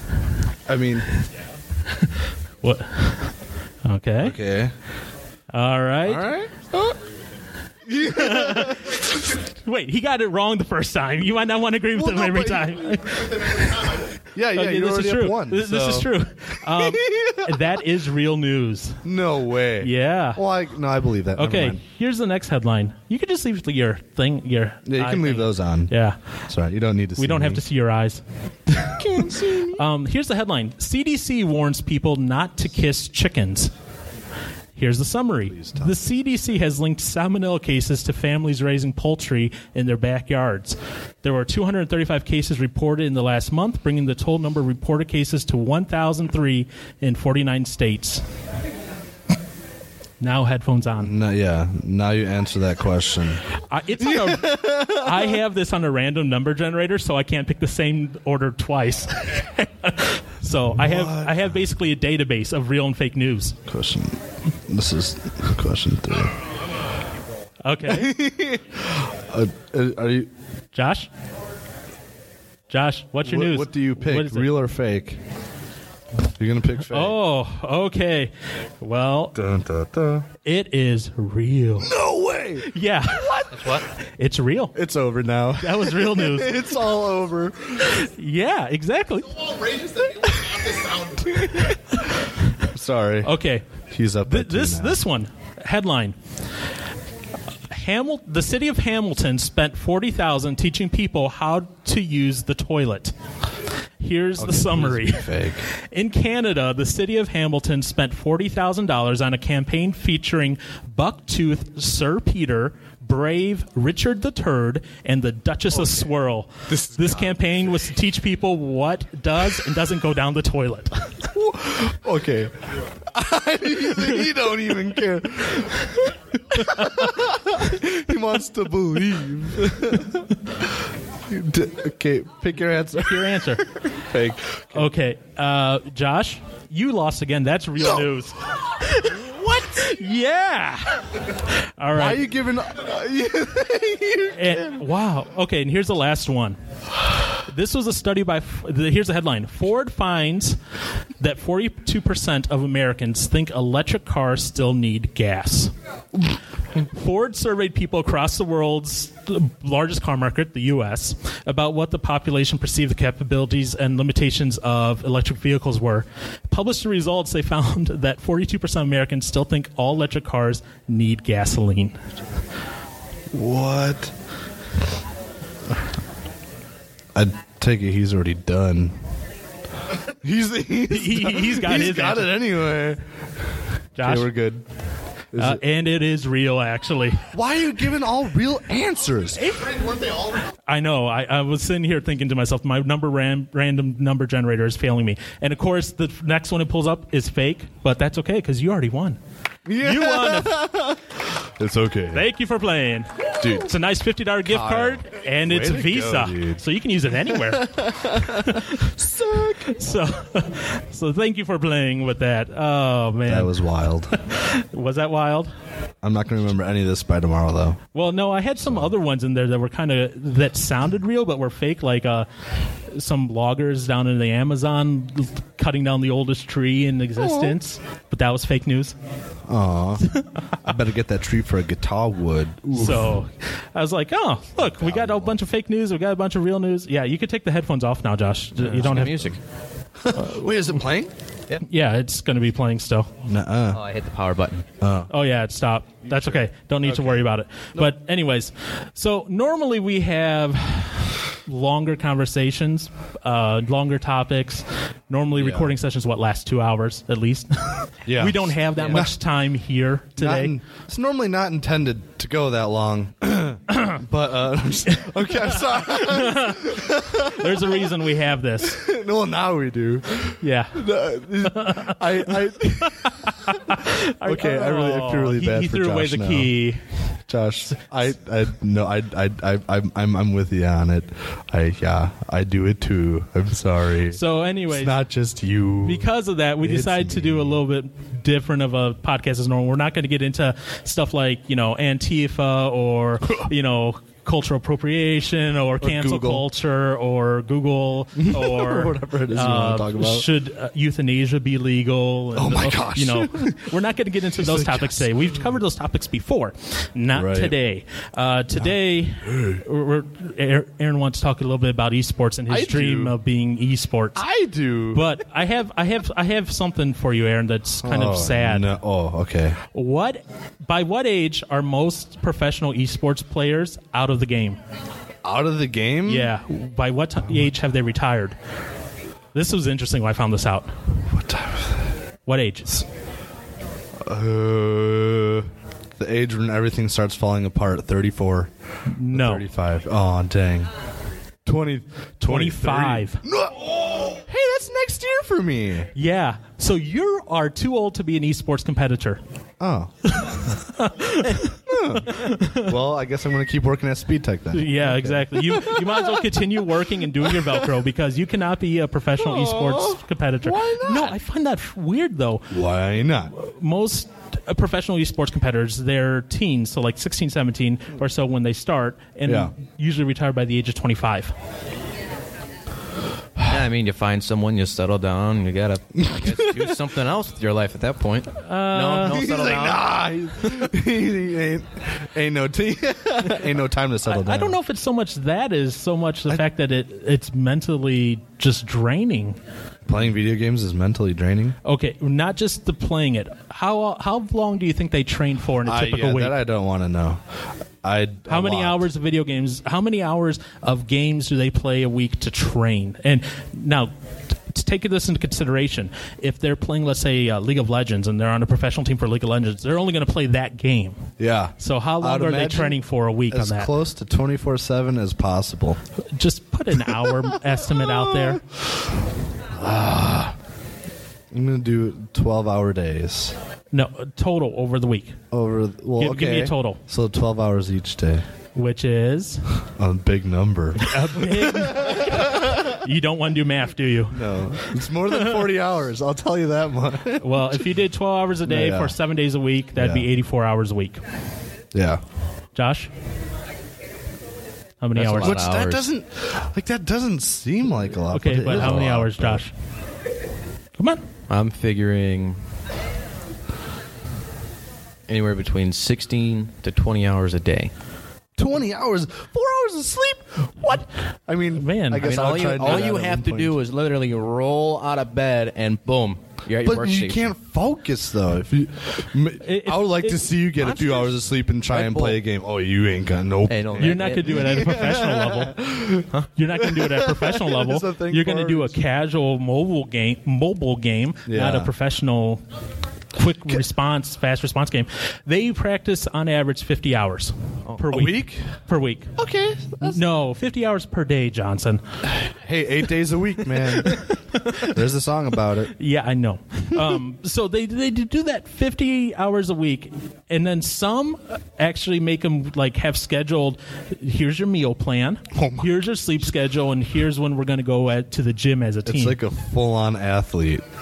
I mean, on. What? Okay. okay. All right. All right. Wait, he got it wrong the first time. You might not want to agree with Well, him no, every but- time. Yeah, yeah, Okay, you're this already is true. up one. this, this is so- true. Um, that is real news. No way. Yeah. Well, I, no, I believe that. Never Okay, mind. here's the next headline. You could just leave the- your thing. Your Yeah, you eye can leave thing. those on. Yeah, Sorry, you don't need to. we don't have to see your eyes. Um, here's the headline: CDC warns people not to kiss chickens. Here's the summary. The CDC has linked salmonella cases to families raising poultry in their backyards. There were 235 cases reported in the last month, bringing the total number of reported cases to 1,003 in 49 states. Now headphones on. No, yeah. Now you answer that question. I, it's on a, I have this on a random number generator, so I can't pick the same order twice. so I have I have basically a database of real and fake news. Question. This is question three. Okay, Uh, uh, are you? Josh. Josh, what's your what, news? what do you What pick? is it? Real or fake? You're gonna pick fake. Oh, okay. Well, Dun, dun, dun. it is real. No way! Yeah. What? What? It's real. It's over now. That was real news. it's all over. Yeah, exactly. Sorry. Okay. He's up. Oh. Th- at two this now. this one headline. Hamil- the city of Hamilton spent forty thousand teaching people how to use the toilet. Here's the summary. fake. In Canada, the city of Hamilton spent $40,000 on a campaign featuring Bucktooth Sir Peter, Brave Richard the Turd, and the Duchess of Swirl. This, campaign was to teach people what does and doesn't go down the toilet. Okay. he don't even care. he wants to believe. D- okay, pick your answer. Your answer. Pick. Okay, uh, Josh, you lost again. That's real news. What? Yeah. All Why are right. you giving? Uh, you- And- wow. Okay, and here's the last one. This was a study by. F- the- Here's the headline Ford finds that 42% of Americans think electric cars still need gas. Ford surveyed people across the world's largest car market, the U.S., about what the population perceived the capabilities and limitations of electric vehicles were. Published the results, they found that 42% of Americans still think all electric cars need gasoline. what? I take it he's already done. He's he's, He, has got he's his got answer. it anyway. Josh? Okay, we're good. Is Uh, it- and it is real, actually. why are you giving all real answers? I know. I, I was sitting here thinking to myself, my number ran, random number generator is failing me. And of course, the f- next one it pulls up is fake, but that's okay because you already won. You won. It's okay. Thank you for playing. Dude. It's a nice $50 gift Kyle, card, and it's to go, Visa. dude. so you can use it anywhere. so, so thank you for playing with that. Oh, man. That was wild. was that wild? I'm not going to remember any of this by tomorrow, though. Well, no, I had some other ones in there that were kind of that sounded real but were fake, like uh, some loggers down in the Amazon l- cutting down the oldest tree in existence. But that was fake news. I better get that tree for a guitar wood. Ooh. So I was like, oh, look, we got a bunch of fake news. We got a bunch of real news. Yeah, you could take the headphones off now, Josh. You don't have. music. Wait, is it playing? Yeah, it's going to be playing still. Oh, I hit the power button. Oh yeah, it stopped. That's okay. Don't need to worry about it. But anyways, so normally we have longer conversations, uh, longer topics. Normally, recording sessions what last two hours at least. Yeah. we don't have that Yeah. much time here Not today. in- it's normally not intended to go that long. but, uh, I'm just- okay, I'm sorry. There's a reason we have this. well, now we do. Yeah. I, I, okay, I really, I feel really he, bad He for threw Josh away the now. key. Josh, I, I, no, I, I, I, I'm, I'm, I'm with you on it. I, yeah, I do it too. I'm sorry. So anyways, it's not just you. because of that, we It's decided to do a little bit different of a podcast as normal. We're not going to get into stuff like you know Antifa or you know cultural appropriation or cancel Google. culture or Google or Whatever it is you wanna uh, talk about. Should uh, euthanasia be legal? And, Oh my uh, gosh. You know, we're not going to get into those like, topics today. We've covered those topics before, not Right. today. Uh, today, we're, we're- Aaron wants to talk a little bit about esports and his I dream do. of being esports. I do. But I have I have I have something for you, Aaron. That's kind oh, of sad. No. Oh, okay. What by what age are most professional esports players out of the game? Out of the game? Yeah, by what ti age have they retired? This was interesting when I found this out. What time? What age? Uh, the age when everything starts falling apart 34 No, 35 oh dang 20 twenty-five. No. Oh, hey that's next year for me Yeah, so you are too old to be an esports competitor. oh well i guess i'm gonna keep working at speed tech then Yeah, exactly. You you might as well continue working and doing your Velcro because you cannot be a professional esports competitor. why not? No, I find that weird though. why not most uh, professional esports competitors they're teens so like 16 17 or so when they start and Yeah. usually retire by the age of 25 Yeah, I mean, you find someone, you settle down, you gotta I guess, do something else with your life at that point. no, no, Uh, He's settle like, down. nah, he, he ain't, ain't no t- ain't no time to settle down. i don't know if it's so much that is so much the fact that it it's mentally just draining Playing video games is mentally draining. okay not just the playing it how how long do you think they train for in a I, typical yeah, week that I don't want to know. I how a many lot. hours of video games how many hours of games do they play a week to train and now t- to take this into consideration if they're playing let's say uh, league of legends and they're on a professional team for league of legends they're only going to play that game Yeah. so how long I'd are they imagine training for a week on As that close to 24 7 as possible. just put an hour estimate out there I'm going to do 12 hour days. no total over the week Over, well, Give- give me a okay. total. So 12 hours each day. which is A big number. you don't want to do math, do you? No, it's more than 40 hours. I'll tell you that much. Well, if you did 12 hours a day yeah. for seven days a week, that'd be Yeah. 84 hours a week. Yeah. Josh? How many That's a hours? lot. Which that hours. doesn't like that doesn't seem like a lot. Okay, but, it but is how a many lot. hours, Josh? Come on. I'm figuring anywhere between 16 to 20 hours a day. 20 hours, four hours of sleep. What? I mean, Man, I I guess mean, I'll all you, try and do all that you at have one to point. do is literally roll out of bed and boom, you're at your But you workstation. can't focus though. If you, m- It- I would like to it- see you get a few hours of sleep and try Red and Bull. play a game. Oh, you ain't got no. Hey, don't- You're not going to do it at a professional level. You're not going to do it at a professional level. It's a thing You're going to for do a us. casual mobile game, mobile game, not a Yeah. professional quick response, fast response game. They practice on average 50 hours per Oh, a week. week? Per week. Okay. No, 50 hours per day, Johnson. Hey, eight days a week, man. There's a song about it. Yeah, I know. Um, so they they do that fifty hours a week, and then some actually make them like have scheduled. Here's your meal plan. here's your sleep schedule, and here's when we're going to go at, to the gym as a team. It's like a full-on athlete.